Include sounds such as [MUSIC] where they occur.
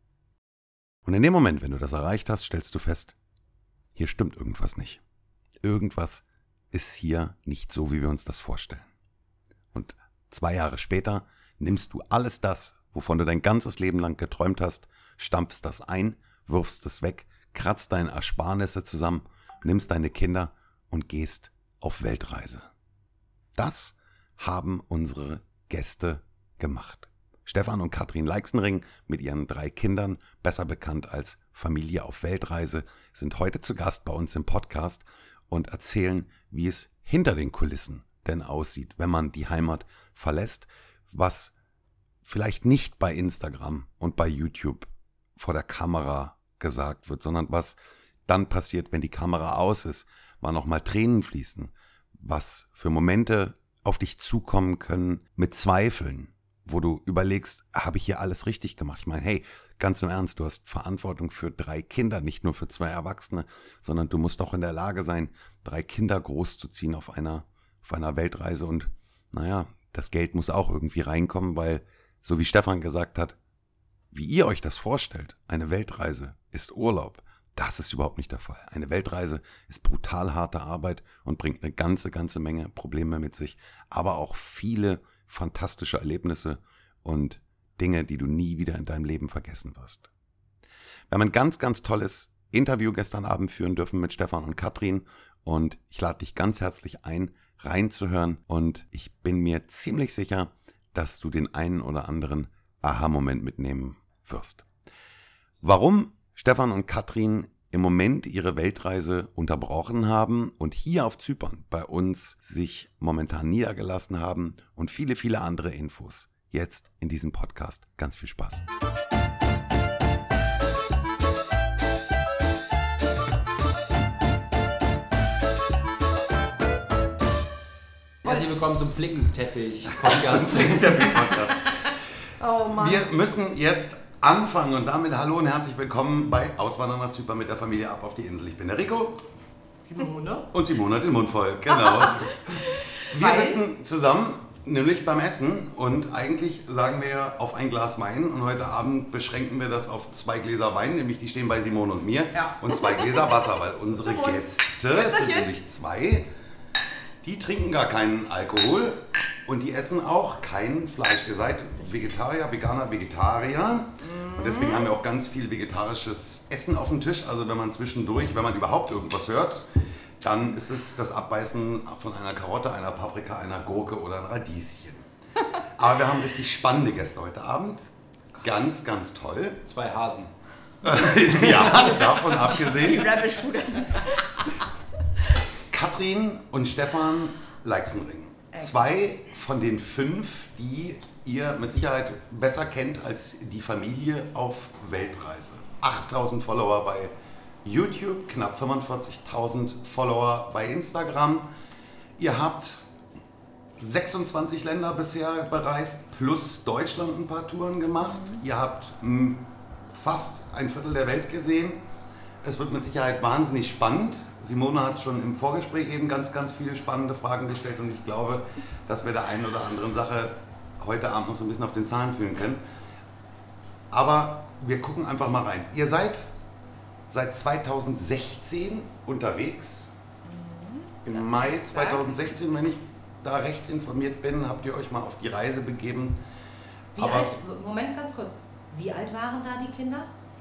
Und in dem Moment, wenn du das erreicht hast, stellst du fest, hier stimmt irgendwas nicht. Irgendwas ist hier nicht so, wie wir uns das vorstellen. Und zwei Jahre später nimmst du alles das, wovon du dein ganzes Leben lang geträumt hast, stampfst das ein, wirfst es weg, kratzt deine Ersparnisse zusammen, nimmst deine Kinder und gehst auf Weltreise. Das haben unsere Gäste gemacht. Stefan und Katrin Leixenring mit ihren drei Kindern, besser bekannt als Familie auf Weltreise, sind heute zu Gast bei uns im Podcast und erzählen, wie es hinter den Kulissen denn aussieht, wenn man die Heimat verlässt, was vielleicht nicht bei Instagram und bei YouTube vor der Kamera gesagt wird, sondern was dann passiert, wenn die Kamera aus ist, wann nochmal Tränen fließen, was für Momente auf dich zukommen können mit Zweifeln, wo du überlegst, habe ich hier alles richtig gemacht? Ich meine, hey, ganz im Ernst, du hast Verantwortung für drei Kinder, nicht nur für zwei Erwachsene, sondern du musst auch in der Lage sein, drei Kinder großzuziehen auf einer, auf einer Weltreise und naja, das Geld muss auch irgendwie reinkommen, weil, so wie Stefan gesagt hat, wie ihr euch das vorstellt, eine Weltreise ist Urlaub. Das ist überhaupt nicht der Fall. Eine Weltreise ist brutal harte Arbeit und bringt eine ganze, ganze Menge Probleme mit sich, aber auch viele fantastische Erlebnisse und Dinge, die du nie wieder in deinem Leben vergessen wirst. Wir haben ein ganz, ganz tolles Interview gestern Abend führen dürfen mit Stefan und Katrin und ich lade dich ganz herzlich ein, reinzuhören und ich bin mir ziemlich sicher, dass du den einen oder anderen Aha-Moment mitnehmen wirst. Warum Stefan und Katrin im Moment ihre Weltreise unterbrochen haben und hier auf Zypern bei uns sich momentan niedergelassen haben und viele, viele andere Infos. Jetzt in diesem Podcast. Ganz viel Spaß. Herzlich willkommen zum Flickenteppich [LAUGHS] Zum Flickenteppich-Podcast. Oh Mann. Wir müssen jetzt anfangen und damit hallo und herzlich willkommen bei Auswandern nach Zypern mit der Familie ab auf die Insel. Ich bin der Rico Simone. und Simone hat den Mund voll. Genau. [LAUGHS] Wir sitzen zusammen, nämlich beim Essen und eigentlich sagen wir auf ein Glas Wein und heute Abend beschränken wir das auf zwei Gläser Wein, nämlich die stehen bei Simone und mir Ja. und zwei Gläser Wasser, weil [LAUGHS] unsere. Gäste, es sind nämlich zwei, die trinken gar keinen Alkohol und die essen auch kein Fleisch. Ihr seid Vegetarier, Veganer, Vegetarier. Und deswegen haben wir auch ganz viel vegetarisches Essen auf dem Tisch. Also wenn man zwischendurch, wenn man überhaupt irgendwas hört, dann ist es das Abbeißen von einer Karotte, einer Paprika, einer Gurke oder ein Radieschen. [LAUGHS] Aber wir haben richtig spannende Gäste heute Abend. Ganz, ganz toll. Zwei Hasen. [LAUGHS] ja, davon Die abgesehen. Rabbit Food. Katrin und Stefan Leixenring. Zwei von den fünf, die ihr mit Sicherheit besser kennt als die Familie auf Weltreise. 8000 Follower bei YouTube, knapp 45.000 Follower bei Instagram. Ihr habt 26 Länder bisher bereist, plus Deutschland ein paar Touren gemacht. Ihr habt mh, fast ein Viertel der Welt gesehen. Es wird mit Sicherheit wahnsinnig spannend. Simone hat schon im Vorgespräch eben ganz, ganz viele spannende Fragen gestellt und ich glaube, dass wir der einen oder anderen Sache heute Abend noch so ein bisschen auf den Zahlen fühlen können. Aber wir gucken einfach mal rein. Ihr seid seit 2016 unterwegs. Im Mai 2016, wenn ich da recht informiert bin, habt ihr euch mal auf die Reise begeben. Wie Aber- alt, Moment ganz kurz, wie alt waren da die Kinder?